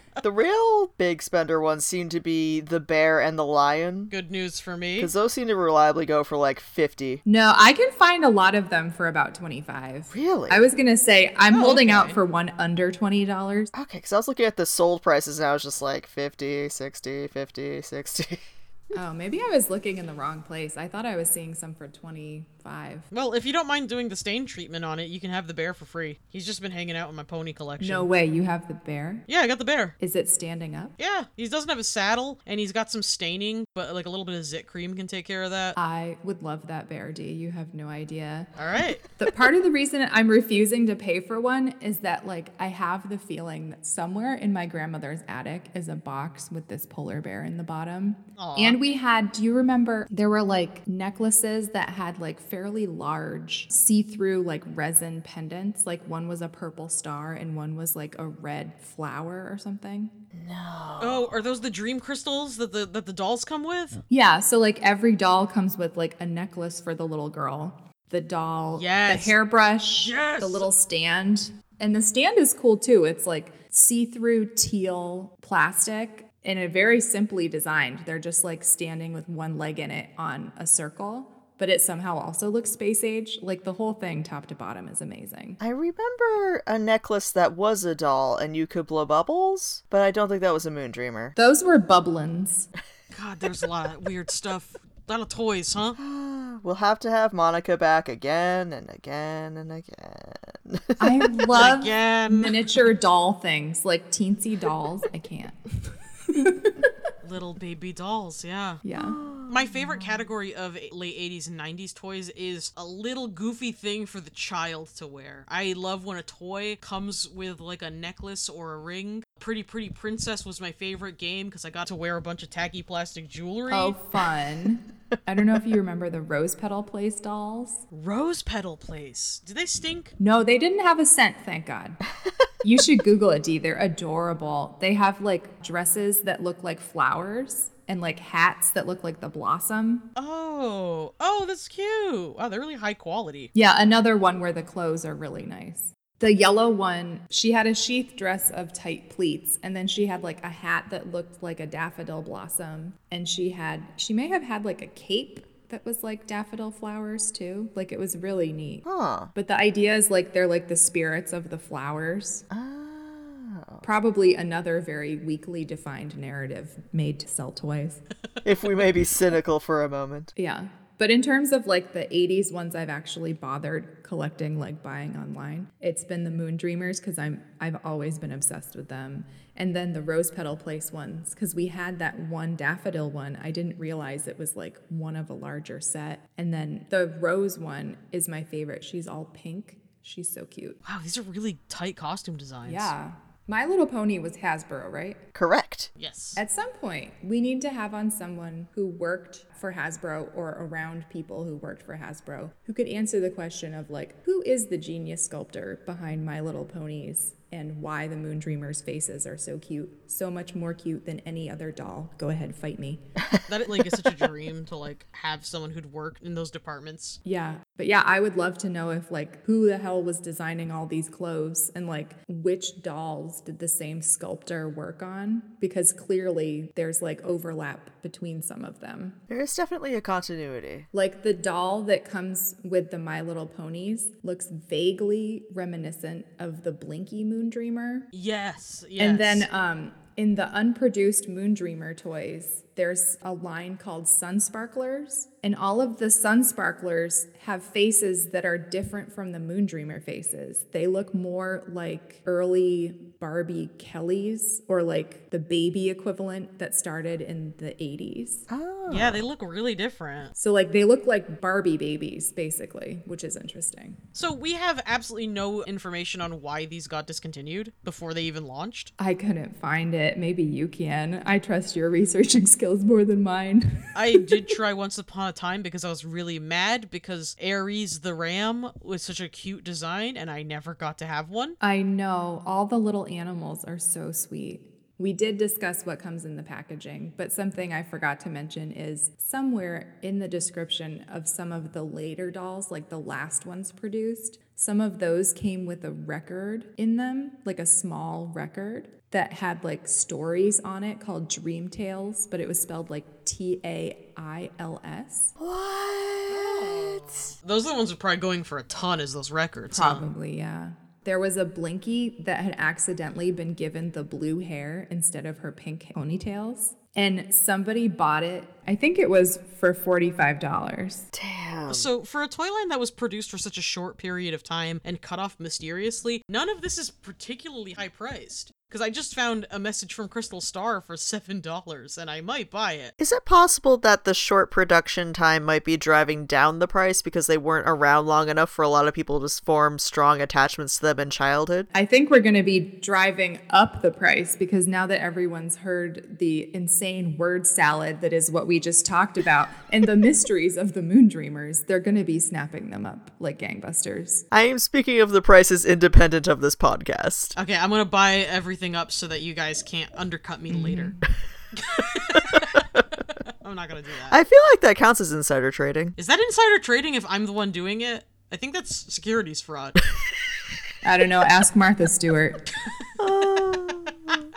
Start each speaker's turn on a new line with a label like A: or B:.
A: The real big spender ones seem to be the bear and the lion.
B: Good news for me.
A: Because those seem to reliably go for like 50.
C: No, I can find a lot of them for about 25.
A: Really?
C: I was going to say I'm
B: Oh,
C: holding out
B: okay.
C: for one under $20.
A: Okay, because I was looking at the sold prices and I was just like 50, 60, 50, 60.
C: Oh, maybe I was looking in the wrong place. I thought I was seeing some for 25.
B: Well, if you don't mind doing the stain treatment on it, you can have the bear for free. He's just been hanging out in my pony collection.
C: No way, you have the bear?
B: Yeah, I got the bear.
C: Is it standing up?
B: Yeah, he doesn't have a saddle, and he's got some staining, but like a little bit of zit cream can take care of that.
C: I would love that bear, D. You have no idea.
B: All right.
C: The part of the reason I'm refusing to pay for one is that like I have the feeling that somewhere in my grandmother's attic is a box with this polar bear in the bottom.
B: Aw.
C: And we had, do you remember there were like necklaces that had like fairly large see-through like resin pendants. Like one was a purple star and one was like a red flower or something.
B: Oh, are those the dream crystals that the that the dolls come with?
C: Yeah, so like every doll comes with like a necklace for the little girl. The doll,
B: Yes.
C: the hairbrush,
B: Yes.
C: the little stand. And the stand is cool too. It's like see-through teal plastic and a very simply designed. They're just like standing with one leg in it on a circle, but it somehow also looks space age. Like the whole thing top to bottom is amazing.
A: I remember a necklace that was a doll and you could blow bubbles, but I don't think that was a moon dreamer.
C: Those were bubblins.
B: God, there's a lot of weird stuff. A lot of toys, huh?
A: We'll have to have Monica back again and again and again.
C: I love
B: Again,
C: miniature doll things, like teensy dolls. I can't.
B: little baby dolls. Yeah.
C: Yeah.
B: My favorite category of late 80s and 90s toys is a little goofy thing for the child to wear. I love when a toy comes with like a necklace or a ring. Pretty Pretty Princess was my favorite game because I got to wear a bunch of tacky plastic jewelry.
C: Oh, fun. I don't know if you remember the rose petal place dolls.
B: Rose Petal Place. Do they stink?
C: No, they didn't have a scent, thank God. You should Google it, Dee. They're adorable. They have like dresses that look like flowers and like hats that look like the blossom.
B: Oh, oh, that's cute. Wow, they're really high quality.
C: Yeah, another one where the clothes are really nice. The yellow one, she had a sheath dress of tight pleats, and then she had like a hat that looked like a daffodil blossom. And she had, she may have had like a cape that was like daffodil flowers too. Like it was really neat.
A: huh.
C: But the idea is like they're like the spirits of the flowers.
A: Oh.
C: Probably another very weakly defined narrative made to sell toys.
A: If we may be cynical for a moment.
C: Yeah. But in terms of like the 80s ones I've actually bothered collecting, like buying online, it's been the Moon Dreamers because I'm I've always been obsessed with them. And then the Rose Petal Place ones, because we had that one daffodil one. I didn't realize it was like one of a larger set. And then the rose one is my favorite. She's all pink. She's so cute.
B: Wow, these are really tight costume designs.
C: Yeah. My Little Pony was Hasbro, right?
A: Correct.
B: Yes.
C: At some point, we need to have on someone who worked for Hasbro or around people who worked for Hasbro who could answer the question of, like, who is the genius sculptor behind My Little Ponies and why the Moon Dreamers' faces are so cute, so much more cute than any other doll? Go ahead, fight me.
B: that like is such a dream to like have someone who'd worked in those departments.
C: Yeah. But yeah, I would love to know if, like, who the hell was designing all these clothes and, like, which dolls did the same sculptor work on? Because clearly there's, like, overlap between some of them.
A: There is definitely a continuity.
C: Like the doll that comes with the My Little Ponies looks vaguely reminiscent of the Blinky Moon Dreamer.
B: Yes. Yes.
C: And then um, in the unproduced Moon Dreamer toys, there's a line called Sun Sparklers, and all of the Sun Sparklers have faces that are different from the Moon Dreamer faces. They look more like early Barbie Kellys or like the baby equivalent that started in the 80s.
A: Oh.
B: yeah, they look really different.
C: So like they look like Barbie babies basically, which is interesting.
B: So we have absolutely no information on why these got discontinued before they even launched.
C: I couldn't find it. Maybe you can. I trust your researching skills more than mine.
B: I did try once upon a time because I was really mad because Ares the ram was such a cute design and I never got to have one.
C: I know all the little animals are so sweet. We did discuss what comes in the packaging, but something I forgot to mention is somewhere in the description of some of the later dolls, like the last ones produced, some of those came with a record in them, like a small record that had like stories on it called Dream Tales, but it was spelled like T A I L S.
A: What?
B: Those are the ones that are probably going for a ton as those records. huh?
C: Probably, yeah. There was a Blinky that had accidentally been given the blue hair instead of her pink ponytails. And somebody bought it, I think it was for $45.
A: Damn.
B: So, for a toy line that was produced for such a short period of time and cut off mysteriously, none of this is particularly high priced. Because I just found a message from Crystal Star for $7, and I might buy it.
A: Is it possible that the short production time might be driving down the price because they weren't around long enough for a lot of people to s- form strong attachments to them in childhood?
C: I think we're going to be driving up the price because now that everyone's heard the insane word salad that is what we just talked about and the mysteries of the moon dreamers, they're going to be snapping them up like gangbusters.
A: I am speaking of the prices independent of this podcast.
B: Okay, I'm gonna buy everything up so that you guys can't undercut me later. I'm not gonna do that.
A: I feel like that counts as insider trading.
B: Is that insider trading if I'm the one doing it? I think that's securities fraud.
C: I don't know, ask Martha Stewart.